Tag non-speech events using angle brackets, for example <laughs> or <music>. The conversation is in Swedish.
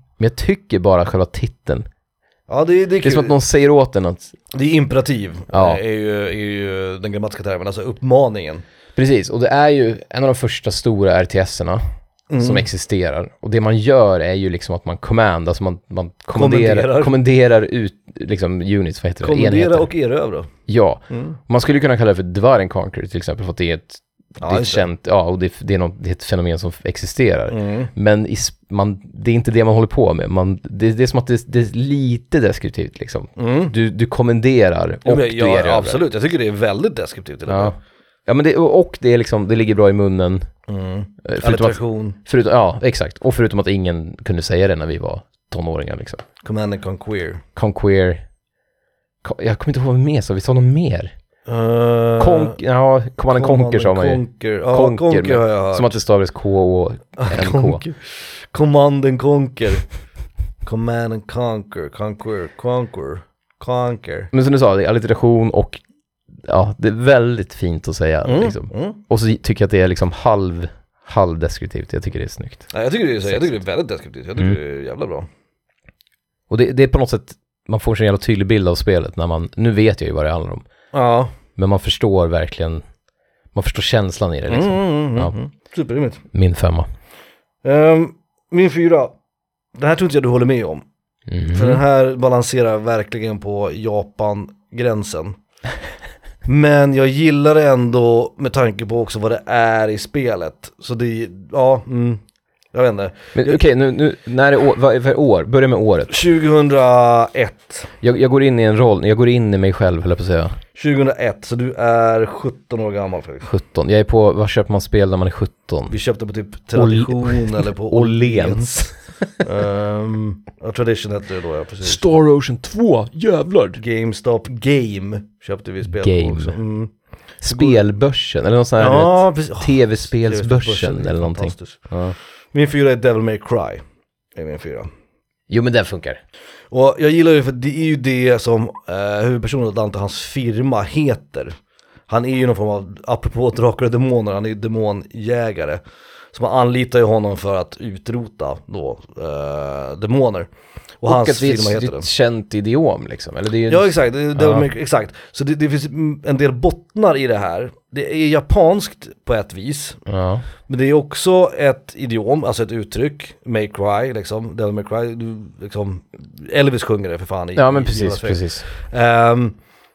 Men jag tycker bara själva titeln. Ja, det, det, är Det är som kul. att någon säger åt en att det är imperativ, Eh, Ja. är, ju, är ju den grammatiska termen, alltså uppmaningen. Precis, och det är ju en av de första stora RTS-erna Mm. som existerar. Och det man gör är ju liksom att man command, alltså man, man kommenderar, kommenderar. Kommenderar. ut liksom units, vad heter det? Kommendera Enheter. och erövra. Ja, Mm. man skulle kunna kalla det för Dwaren Conquer till exempel, för att det är ett, Ja, det är ett just det. känt, ja, och det, är- det, är något, det är ett fenomen som existerar. Mm. Men i, sp- man, det är inte det man håller på med, man, det, det är som att det, det är lite deskriptivt liksom. Mm. Du, du kommenderar och Ja, men du ja, erövrar. absolut, jag tycker det är väldigt deskriptivt. till och med. Ja. Ja, men det, och och det är liksom, det ligger bra i munnen. Mm. Eh, Förutom att, Alliteration, förutom, ja, exakt. Och förutom att ingen kunde säga det när vi var tonåringar liksom. command and conquer. Eh, Conquer. Ko- Jag kommer inte ihåg vad mer så vi sa något mer. Uh, Konk, ja, Command and Conquer sa man ju. Conquer, ja, Conquer, conquer, men- har jag hört. Som att det stavades K och NK. Conquer. Command and conquer. command and conquer, conquer, conquer, conquer. Men som du sa, det är alliteration och ja, det är väldigt fint att säga Mm. liksom. Mm. Och så tycker jag att det är liksom halv, halvdeskriptivt. Jag tycker det är snyggt. Nej, jag, tycker det är, så- jag tycker det är väldigt deskriptivt, jag tycker Mm. det är jävla bra. Och det, det är på något sätt, man får en sån jävla tydlig bild av spelet när man, nu vet jag ju vad det handlar om. Ja, Men man förstår verkligen, man förstår känslan i det liksom. mm, mm, mm, Ja. mm. superrimligt. Min femma. Ehm, min fyra, det här tror inte jag du håller med om. Mhm. För den här balanserar verkligen på Japan-gränsen. Men jag gillar det ändå med tanke på också vad det är i spelet. Så det, ja, mm, jag vet inte. Men okej, nu, nu, när är år, vad är för år? Börja med året. 2001. Jag, jag går in i en roll, jag går in i mig själv höll jag på att säga. 2001, så du är 17 år gammal Fredrik. 17. Jag är på, vad köper man spel när man är 17? Vi köpte på typ Tradition eller på <laughs> Åhléns. Ehm, ja, Tradition hette det då, ja precis. Star Ocean 2, jävlar! GameStop Game köpte vi spel Game. på också. Mm. Spelbörsen, eller någon sån här Ja, du precis. vet, Börsen, tv-spelsbörsen det är eller någonting. fantastiskt. Ja. Min fyra är Devil May Cry. Är min fyra. Jo men den funkar. Och jag gillar det för det är ju det som eh, huvudpersonen Dante, hans firma, heter. Han är ju någon form av, apropå drakar och demoner, han är ju demonjägare. Så man anlitar ju honom för att utrota då eh, demoner. Och, Och hans att det firma är ett, heter det är det. ett känt idiom liksom. Eller det är ju en- Ja exakt, det är Devil Ja. May Cry, exakt. Så det, det finns mm, en del bottnar i det här. Det är japanskt på ett vis, ja. men det är också ett idiom, alltså ett uttryck, May Cry liksom, Devil May Cry, du, liksom, Elvis sjunger det för fan i ja, men i precis, Jonas Fredrik. precis. Ehm,